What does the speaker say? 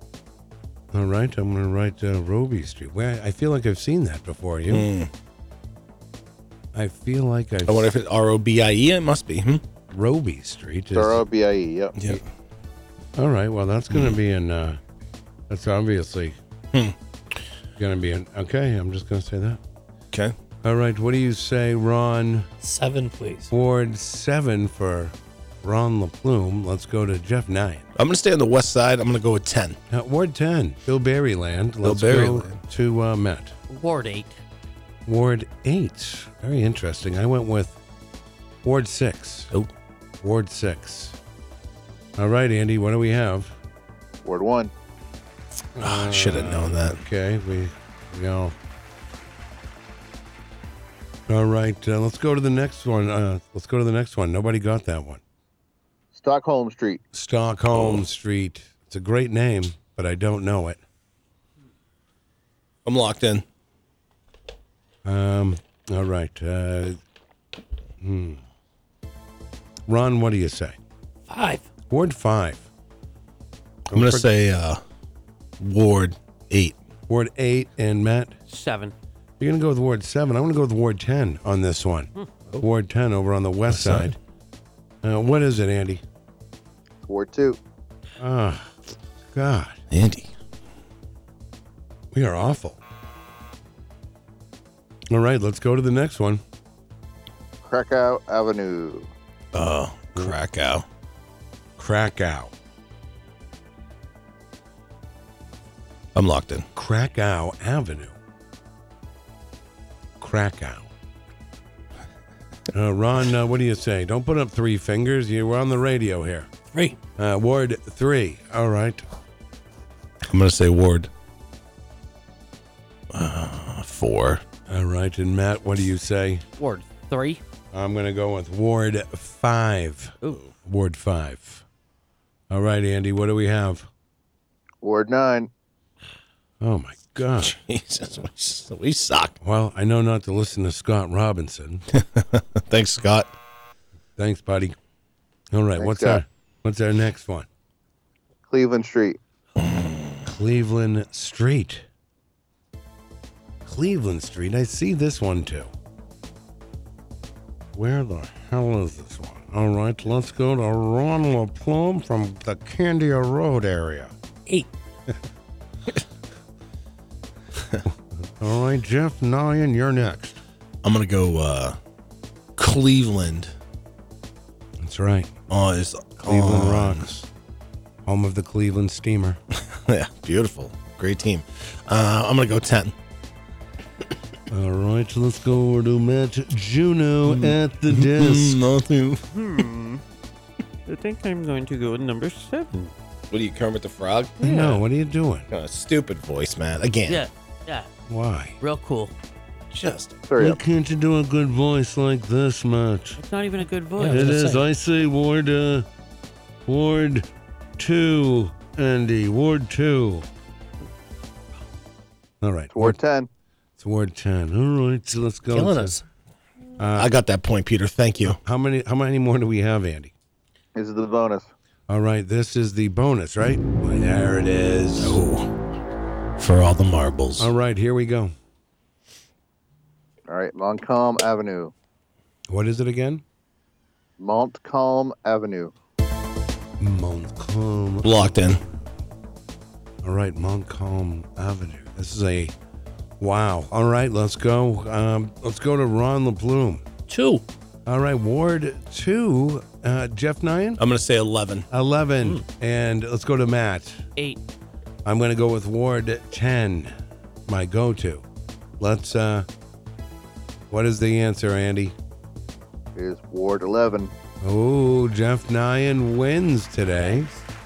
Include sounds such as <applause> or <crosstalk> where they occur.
All right, I'm going to write uh, Roby Street. Well, I feel like I've seen that before. You? I feel like I've Hmm. I wonder if it's R O B I E. It must be. Hmm? Roby Street. Is, Thorough BIE. Yep. Yeah. All right. Well, that's Hmm. going to be in. Uh, that's obviously going to be in. Okay, I'm just going to say that. Okay. All right, what do you say, Ron? Seven, please. Ward seven for Ron LaPlume. Let's go to Jeff nine. I'm gonna stay on the west side. I'm gonna go with ten. Now, Ward ten, Bill Berry Land. Let's Berry go Land. to uh, Matt. Ward 8. Ward eight, very interesting. I went with Ward six. Oh. Ward six. All right, Andy, what do we have? Ward 1. Ah, should have known that. Okay, we we all. All right, uh, let's go to the next one. Uh, let's go to the next one. Nobody got that one. Stockholm Street. Stockholm Street. It's a great name, but I don't know it. I'm locked in. Um, all right. Uh, hmm. Ron, what do you say? Five. Ward five. I'm gonna say uh, Ward eight. Ward eight and Matt. 7. You're gonna go with Ward seven. I'm gonna go with Ward ten on this one. Ward ten over on the west side. side. Uh, what is it, Andy? Ward 2. Oh, God, Andy. we are awful. All right, let's go to the next one. Krakow Avenue. Oh, Krakow. Krakow. I'm locked in. Krakow Avenue. Krakow. Uh, Ron, uh, what do you say? Don't put up three fingers. You were on the radio here. Three. Uh, Ward three. All right. I'm gonna say Ward uh, four. All right. And Matt, what do you say? Ward 3. I'm going to go with Ward five. Ooh. Ward five. All right, Andy, what do we have? Ward 9. Oh, my God. <laughs> Jesus, we, s- we suck. Well, I know not to listen to Scott <laughs> Robinson. Thanks, Scott. Thanks, buddy. All right, Thanks, what's Scott. our what's our next one? Cleveland Street. Cleveland Street. Cleveland Street. I see this one too. Where the hell is this one? All right, let's go to Ron LaPlume from the Candia Road area. Eight. <laughs> All right, Jeff Nyan, you're next. I'm gonna go uh, Cleveland. That's right. Oh, it's Cleveland on- Rocks. Home of the Cleveland Steamer. <laughs> yeah, beautiful. Great team. Uh, I'm gonna go ten. <laughs> All right, let's go over to Matt Juno at the desk. <laughs> Nothing. I think I'm going to go with number 7. What are you, Kermit the Frog? No, what are you doing? Uh, stupid voice, man. Again. Yeah. Yeah. Why? Real cool. Just Hurry Why up. can't you do a good voice like this, Matt? It's not even a good voice. Yeah, It gonna is. say. I say Ward, uh, Ward 2, Andy. Ward 2. All right. Ward 10. It's Ward 10. All right, so let's go. Killing to- us. I got that point, Peter. Thank you. How many how many more do we have, Andy? This is the bonus. All right, this is the bonus, right? There it is. for all the marbles. All right, here we go. All right, Montcalm Avenue. What is it again? Montcalm Avenue. Montcalm. Locked in. All right, Montcalm Avenue. This is a wow. All right, let's go. Um, let's go to Ron LaPlume. Two. All right, Ward 2, uh, Jeff Nyan, I'm gonna say eleven. 11. Hmm. And let's go to Matt. Eight. I'm going to go with Ward 10, my go to. Let's, uh, what is the answer, Andy? Is Ward 11. Oh, Jeff Nyan wins today.